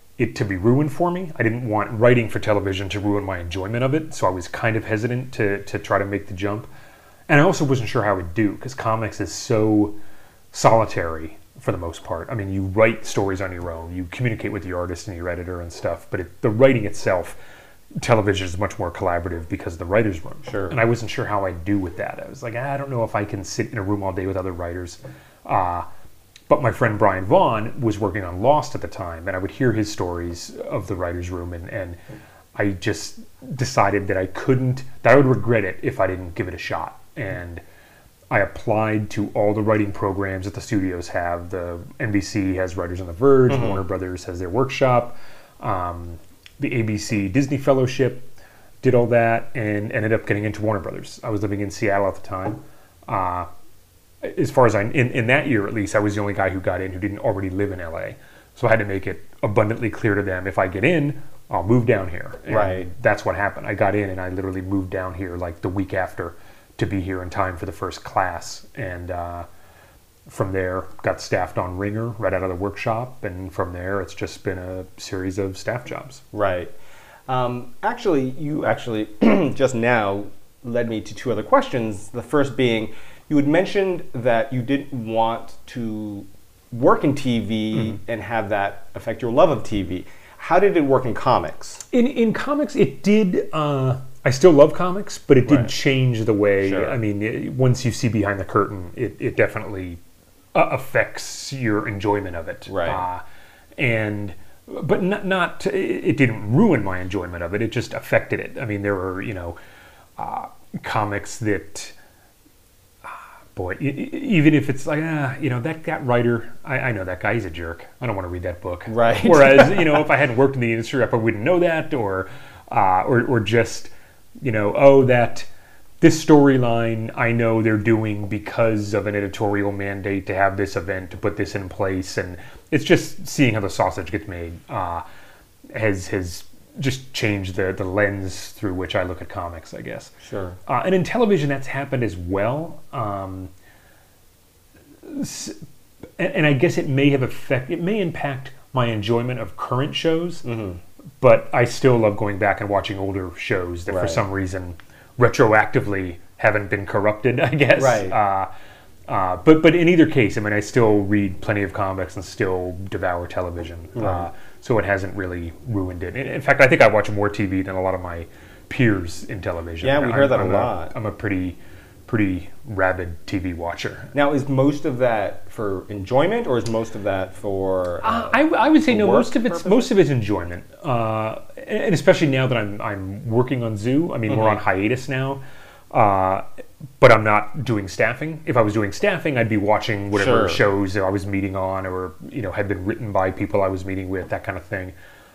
it to be ruined for me. I didn't want writing for television to ruin my enjoyment of it, so I was kind of hesitant to, to try to make the jump. And I also wasn't sure how I would do because comics is so solitary for the most part. I mean, you write stories on your own, you communicate with your artist and your editor and stuff, but it, the writing itself, television is much more collaborative because of the writer's room. Sure. And I wasn't sure how I'd do with that. I was like, "Ah, I don't know if I can sit in a room all day with other writers. Uh, but my friend Brian Vaughan was working on Lost at the time, and I would hear his stories of the writer's room, and, and I just decided that I couldn't, that I would regret it if I didn't give it a shot. And I applied to all the writing programs that the studios have. The NBC has Writers on the Verge, Warner Brothers has their workshop, um, the ABC Disney Fellowship, did all that, and ended up getting into Warner Brothers. I was living in Seattle at the time. Uh, as far as I, in, in that year at least, I was the only guy who got in who didn't already live in LA. So I had to make it abundantly clear to them if I get in, I'll move down here. And Right. That's what happened. I got in and I literally moved down here like the week after to be here in time for the first class. And uh, from there, got staffed on Ringer right out of the workshop. And from there, it's just been a series of staff jobs. Right. Um, actually, you actually just now led me to two other questions. The first being, you had mentioned that you didn't want to work in TV and have that affect your love of TV. How did it work in comics? In in comics, it did. Uh, I still love comics, but it did Right. change the way. Sure. I mean, it, once you see behind the curtain, it, it definitely affects your enjoyment of it. Right. Uh, and but not not it didn't ruin my enjoyment of it. It just affected it. I mean, there were you know uh, comics that. ah, Boy, even if it's like, ah, you know, that, that writer, I, I know that guy, he's a jerk. I don't want to read that book. Right. Whereas, you know, if I hadn't worked in the industry, I probably wouldn't know that, or, uh, or, or just, you know, oh, that this storyline I know they're doing because of an editorial mandate to have this event to put this in place, and it's just seeing how the sausage gets made uh, has has just changed the the lens through which I look at comics, I guess. Sure. Uh, and in television, that's happened as well. Um, and, and I guess it may have affect it may impact my enjoyment of current shows, but I still love going back and watching older shows that for some reason retroactively haven't been corrupted. I guess. Right. Uh, uh, but but in either case, I mean, I still read plenty of comics and still devour television. Uh, so it hasn't really ruined it. In, in fact, I think I watch more TV than a lot of my peers in television. Yeah, we hear that a I'm lot. I'm a pretty pretty rabid TV watcher. Now, is most of that for enjoyment, or is most of that for? Uh, I, I would say no. Most of it's purposes? most of it's enjoyment, uh, and especially now that I'm I'm working on Zoo. I mean, we're on Mm-hmm. hiatus now, uh, but I'm not doing staffing. If I was doing staffing, I'd be watching whatever Sure. shows that I was meeting on, or you know, had been written by people I was meeting with, that kind of thing.